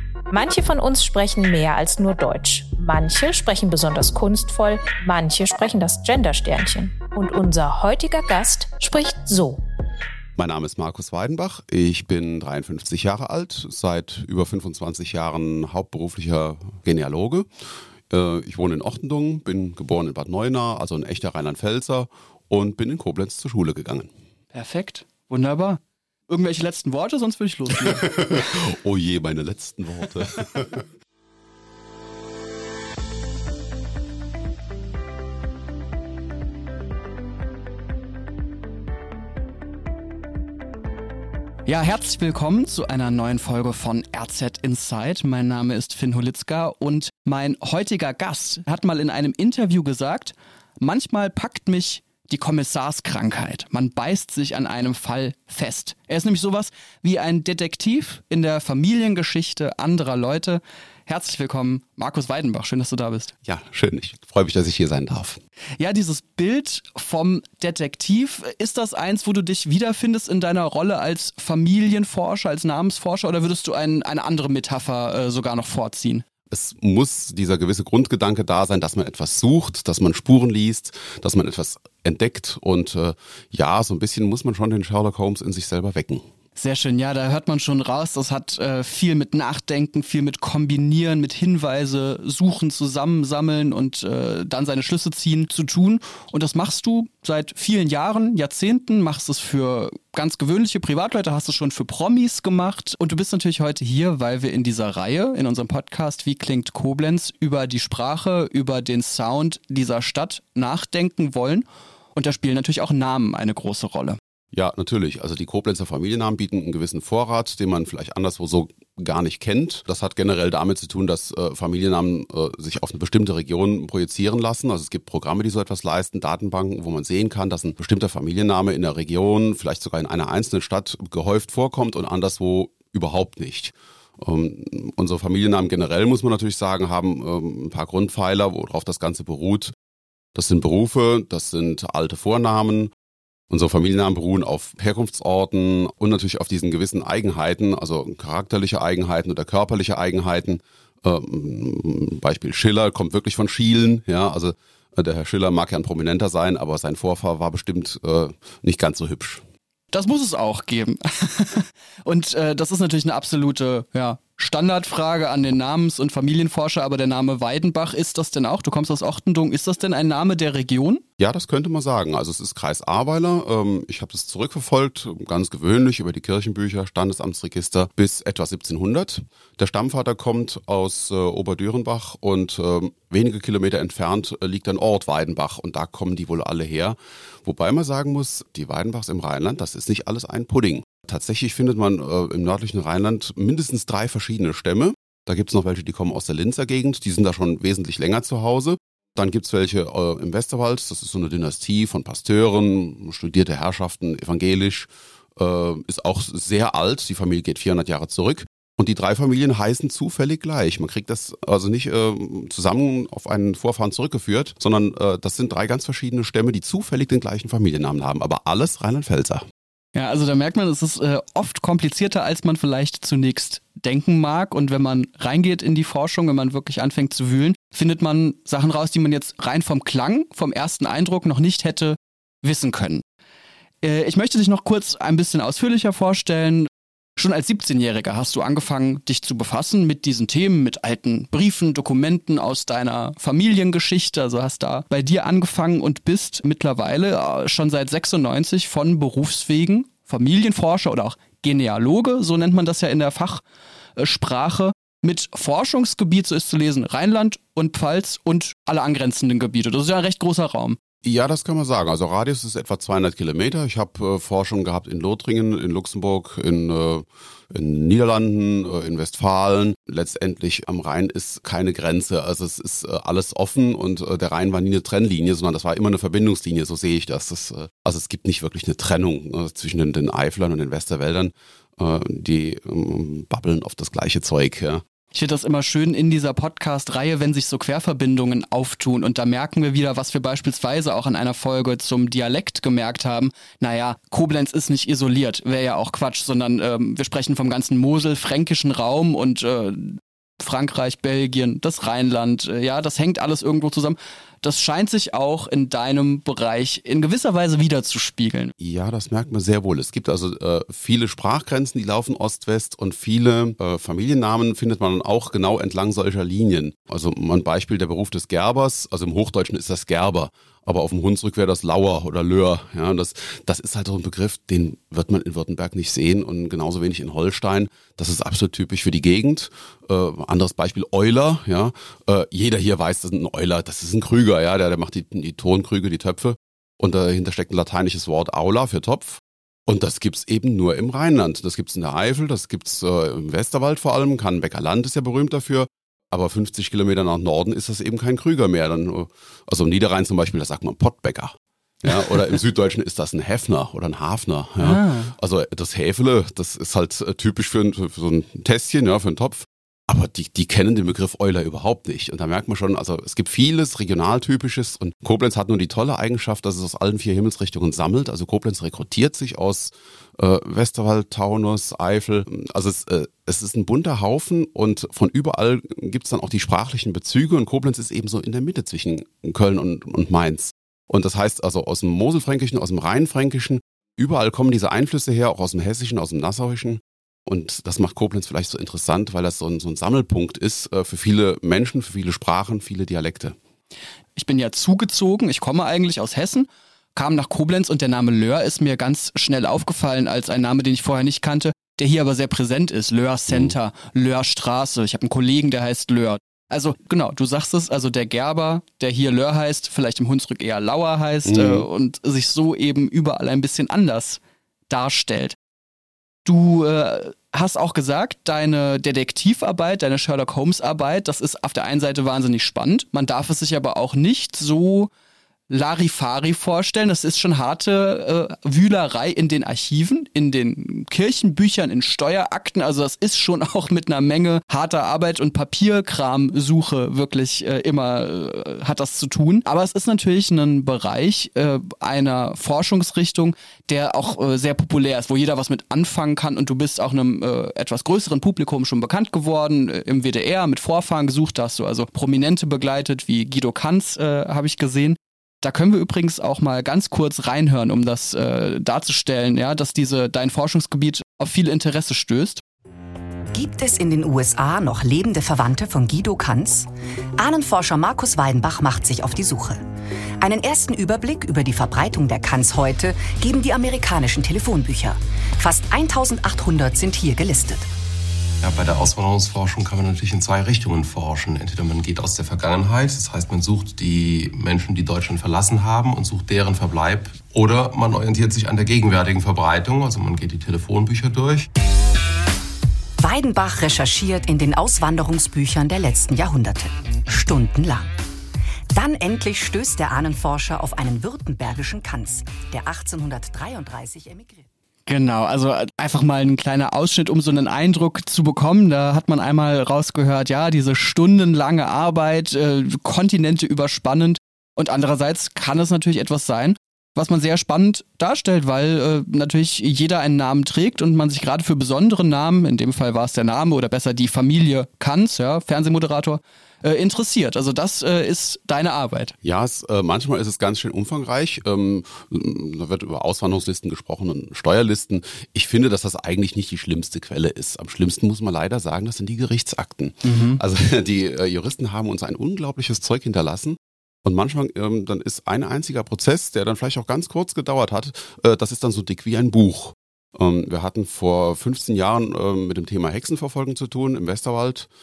Manche von uns sprechen mehr als nur Deutsch. Manche sprechen besonders kunstvoll, manche sprechen das Gendersternchen. Und unser heutiger Gast spricht so. Mein Name ist Markus Weidenbach. Ich bin 53 Jahre alt, seit über 25 Jahren hauptberuflicher Genealoge. Äh, ich wohne in Ortendungen, bin geboren in Bad Neuenahr, also ein echter Rheinland-Pfälzer und bin in Koblenz zur Schule gegangen. Perfekt, wunderbar. Irgendwelche letzten Worte, sonst würde ich loslegen. oh je, meine letzten Worte. Ja, herzlich willkommen zu einer neuen Folge von RZ Inside. Mein Name ist Finn Holitzka und mein heutiger Gast hat mal in einem Interview gesagt, manchmal packt mich die Kommissarskrankheit. Man beißt sich an einem Fall fest. Er ist nämlich sowas wie ein Detektiv in der Familiengeschichte anderer Leute. Herzlich willkommen, Markus Weidenbach. Schön, dass du da bist. Ja, schön. Ich freue mich, dass ich hier sein darf. Ja, dieses Bild vom Detektiv, ist das eins, wo du dich wiederfindest in deiner Rolle als Familienforscher, als Namensforscher oder würdest du ein, eine andere Metapher äh, sogar noch vorziehen? Es muss dieser gewisse Grundgedanke da sein, dass man etwas sucht, dass man Spuren liest, dass man etwas entdeckt und äh, ja, so ein bisschen muss man schon den Sherlock Holmes in sich selber wecken. Sehr schön, ja, da hört man schon raus, das hat äh, viel mit Nachdenken, viel mit Kombinieren, mit Hinweise, Suchen, Zusammensammeln und äh, dann seine Schlüsse ziehen zu tun. Und das machst du seit vielen Jahren, Jahrzehnten, machst es für ganz gewöhnliche Privatleute, hast es schon für Promis gemacht. Und du bist natürlich heute hier, weil wir in dieser Reihe, in unserem Podcast Wie klingt Koblenz, über die Sprache, über den Sound dieser Stadt nachdenken wollen. Und da spielen natürlich auch Namen eine große Rolle. Ja, natürlich. Also die Koblenzer Familiennamen bieten einen gewissen Vorrat, den man vielleicht anderswo so gar nicht kennt. Das hat generell damit zu tun, dass äh, Familiennamen äh, sich auf eine bestimmte Region projizieren lassen. Also es gibt Programme, die so etwas leisten, Datenbanken, wo man sehen kann, dass ein bestimmter Familienname in der Region, vielleicht sogar in einer einzelnen Stadt gehäuft vorkommt und anderswo überhaupt nicht. Ähm, unsere Familiennamen generell, muss man natürlich sagen, haben ähm, ein paar Grundpfeiler, worauf das Ganze beruht. Das sind Berufe, das sind alte Vornamen, Unsere Familiennamen beruhen auf Herkunftsorten und natürlich auf diesen gewissen Eigenheiten, also charakterliche Eigenheiten oder körperliche Eigenheiten. Ähm, Beispiel Schiller kommt wirklich von Schielen, ja, also äh, der Herr Schiller mag ja ein Prominenter sein, aber sein Vorfahr war bestimmt äh, nicht ganz so hübsch. Das muss es auch geben. und äh, das ist natürlich eine absolute ja, Standardfrage an den Namens- und Familienforscher, aber der Name Weidenbach, ist das denn auch? Du kommst aus Ortendung, ist das denn ein Name der Region? Ja, das könnte man sagen. Also es ist Kreis Ahrweiler. Ähm, ich habe das zurückverfolgt, ganz gewöhnlich über die Kirchenbücher, Standesamtsregister bis etwa 1700. Der Stammvater kommt aus äh, Oberdürenbach und ähm, wenige Kilometer entfernt äh, liegt ein Ort Weidenbach und da kommen die wohl alle her. Wobei man sagen muss, die Weidenbachs im Rheinland, das ist nicht alles ein Pudding. Tatsächlich findet man äh, im nördlichen Rheinland mindestens drei verschiedene Stämme. Da gibt es noch welche, die kommen aus der Linzer Gegend, die sind da schon wesentlich länger zu Hause. Dann gibt es welche äh, im Westerwald, das ist so eine Dynastie von Pasteuren, studierte Herrschaften, evangelisch, äh, ist auch sehr alt, die Familie geht 400 Jahre zurück. Und die drei Familien heißen zufällig gleich. Man kriegt das also nicht äh, zusammen auf einen Vorfahren zurückgeführt, sondern äh, das sind drei ganz verschiedene Stämme, die zufällig den gleichen Familiennamen haben, aber alles Rheinland-Pfälzer. Ja, also da merkt man, es ist äh, oft komplizierter, als man vielleicht zunächst denken mag. Und wenn man reingeht in die Forschung, wenn man wirklich anfängt zu wühlen, findet man Sachen raus, die man jetzt rein vom Klang, vom ersten Eindruck noch nicht hätte wissen können. Äh, ich möchte dich noch kurz ein bisschen ausführlicher vorstellen. Schon als 17-Jähriger hast du angefangen, dich zu befassen mit diesen Themen, mit alten Briefen, Dokumenten aus deiner Familiengeschichte. Also hast da bei dir angefangen und bist mittlerweile äh, schon seit 96 von Berufswegen Familienforscher oder auch Genealoge, so nennt man das ja in der Fachsprache, mit Forschungsgebiet, so ist zu lesen, Rheinland und Pfalz und alle angrenzenden Gebiete. Das ist ja ein recht großer Raum. Ja, das kann man sagen. Also Radius ist etwa 200 Kilometer. Ich habe äh, Forschung gehabt in Lothringen, in Luxemburg, in, äh, in Niederlanden, äh, in Westfalen. Letztendlich am Rhein ist keine Grenze. Also es ist äh, alles offen und äh, der Rhein war nie eine Trennlinie, sondern das war immer eine Verbindungslinie. So sehe ich das. das äh, also es gibt nicht wirklich eine Trennung äh, zwischen den, den Eiflern und den Westerwäldern. Äh, die ähm, babbeln auf das gleiche Zeug. Ja. Ich finde das immer schön in dieser Podcast-Reihe, wenn sich so Querverbindungen auftun. Und da merken wir wieder, was wir beispielsweise auch in einer Folge zum Dialekt gemerkt haben. Naja, Koblenz ist nicht isoliert, wäre ja auch Quatsch, sondern ähm, wir sprechen vom ganzen Mosel-fränkischen Raum und äh, Frankreich, Belgien, das Rheinland, äh, ja, das hängt alles irgendwo zusammen. Das scheint sich auch in deinem Bereich in gewisser Weise wiederzuspiegeln. Ja, das merkt man sehr wohl. Es gibt also äh, viele Sprachgrenzen, die laufen Ost-West und viele äh, Familiennamen findet man auch genau entlang solcher Linien. Also ein Beispiel der Beruf des Gerbers, also im Hochdeutschen ist das Gerber aber auf dem Hunsrück wäre das Lauer oder Löhr. Ja, das, das ist halt so ein Begriff, den wird man in Württemberg nicht sehen und genauso wenig in Holstein. Das ist absolut typisch für die Gegend. Äh, anderes Beispiel Euler. Ja, äh, jeder hier weiß, das ist ein Euler, das ist ein Krüger. Ja, der, der macht die, die Tonkrüge, die Töpfe. Und dahinter steckt ein lateinisches Wort Aula für Topf. Und das gibt's eben nur im Rheinland. Das gibt's in der Eifel, das gibt's äh, im Westerwald vor allem. Kannenbecker Land ist ja berühmt dafür. Aber 50 Kilometer nach Norden ist das eben kein Krüger mehr. Dann, also im Niederrhein zum Beispiel, da sagt man Pottbäcker. Ja, oder im Süddeutschen ist das ein Hefner oder ein Hafner. Ja. Ah. Also das Häfele, das ist halt typisch für, ein, für so ein Tässchen, ja, für einen Topf. Aber die, die kennen den Begriff Euler überhaupt nicht. Und da merkt man schon, also es gibt vieles regionaltypisches und Koblenz hat nur die tolle Eigenschaft, dass es aus allen vier Himmelsrichtungen sammelt. Also Koblenz rekrutiert sich aus äh, Westerwald, Taunus, Eifel. Also es, äh, es ist ein bunter Haufen und von überall gibt's dann auch die sprachlichen Bezüge und Koblenz ist eben so in der Mitte zwischen Köln und, und Mainz. Und das heißt also aus dem Moselfränkischen, aus dem Rheinfränkischen, überall kommen diese Einflüsse her, auch aus dem Hessischen, aus dem Nassauischen. Und das macht Koblenz vielleicht so interessant, weil das so ein, so ein Sammelpunkt ist äh, für viele Menschen, für viele Sprachen, viele Dialekte. Ich bin ja zugezogen, ich komme eigentlich aus Hessen, kam nach Koblenz und der Name Löhr ist mir ganz schnell aufgefallen als ein Name, den ich vorher nicht kannte, der hier aber sehr präsent ist. Löhr Center, mhm. Löhr Straße. Ich habe einen Kollegen, der heißt Löhr. Also genau, du sagst es, also der Gerber, der hier Löhr heißt, vielleicht im Hunsrück eher Lauer heißt mhm. äh, und sich so eben überall ein bisschen anders darstellt. Du äh, hast auch gesagt, deine Detektivarbeit, deine Sherlock Holmes Arbeit, das ist auf der einen Seite wahnsinnig spannend. Man darf es sich aber auch nicht so Larifari vorstellen. Das ist schon harte äh, Wühlerei in den Archiven, in den Kirchenbüchern, in Steuerakten. Also das ist schon auch mit einer Menge harter Arbeit und Papierkramsuche wirklich äh, immer äh, hat das zu tun. Aber es ist natürlich ein Bereich äh, einer Forschungsrichtung, der auch äh, sehr populär ist, wo jeder was mit anfangen kann und du bist auch einem äh, etwas größeren Publikum schon bekannt geworden. Äh, Im WDR mit Vorfahren gesucht hast du also Prominente begleitet, wie Guido Kanz äh, habe ich gesehen. Da können wir übrigens auch mal ganz kurz reinhören, um das äh, darzustellen, ja, dass diese dein Forschungsgebiet auf viel Interesse stößt. Gibt es in den USA noch lebende Verwandte von Guido Kanz? Ahnenforscher Markus Weidenbach macht sich auf die Suche. Einen ersten Überblick über die Verbreitung der Kanz heute geben die amerikanischen Telefonbücher. Fast 1800 sind hier gelistet. Ja, bei der Auswanderungsforschung kann man natürlich in zwei Richtungen forschen. Entweder man geht aus der Vergangenheit, das heißt, man sucht die Menschen, die Deutschland verlassen haben und sucht deren Verbleib. Oder man orientiert sich an der gegenwärtigen Verbreitung, also man geht die Telefonbücher durch. Weidenbach recherchiert in den Auswanderungsbüchern der letzten Jahrhunderte. Stundenlang. Dann endlich stößt der Ahnenforscher auf einen württembergischen Kanz, der 1833 emigriert. Genau, also einfach mal ein kleiner Ausschnitt, um so einen Eindruck zu bekommen. Da hat man einmal rausgehört, ja, diese stundenlange Arbeit, äh, Kontinente überspannend. Und andererseits kann es natürlich etwas sein, was man sehr spannend darstellt, weil äh, natürlich jeder einen Namen trägt und man sich gerade für besondere Namen, in dem Fall war es der Name oder besser die Familie Kanz, ja, Fernsehmoderator, äh, interessiert. Also das äh, ist deine Arbeit. Ja, es, äh, manchmal ist es ganz schön umfangreich. Ähm, da wird über Auswanderungslisten gesprochen und Steuerlisten. Ich finde, dass das eigentlich nicht die schlimmste Quelle ist. Am schlimmsten muss man leider sagen, das sind die Gerichtsakten. Mhm. Also die äh, Juristen haben uns ein unglaubliches Zeug hinterlassen. Und manchmal ähm, dann ist ein einziger Prozess, der dann vielleicht auch ganz kurz gedauert hat, äh, das ist dann so dick wie ein Buch. Ähm, wir hatten vor 15 Jahren mit dem Thema Hexenverfolgung zu tun im Westerwald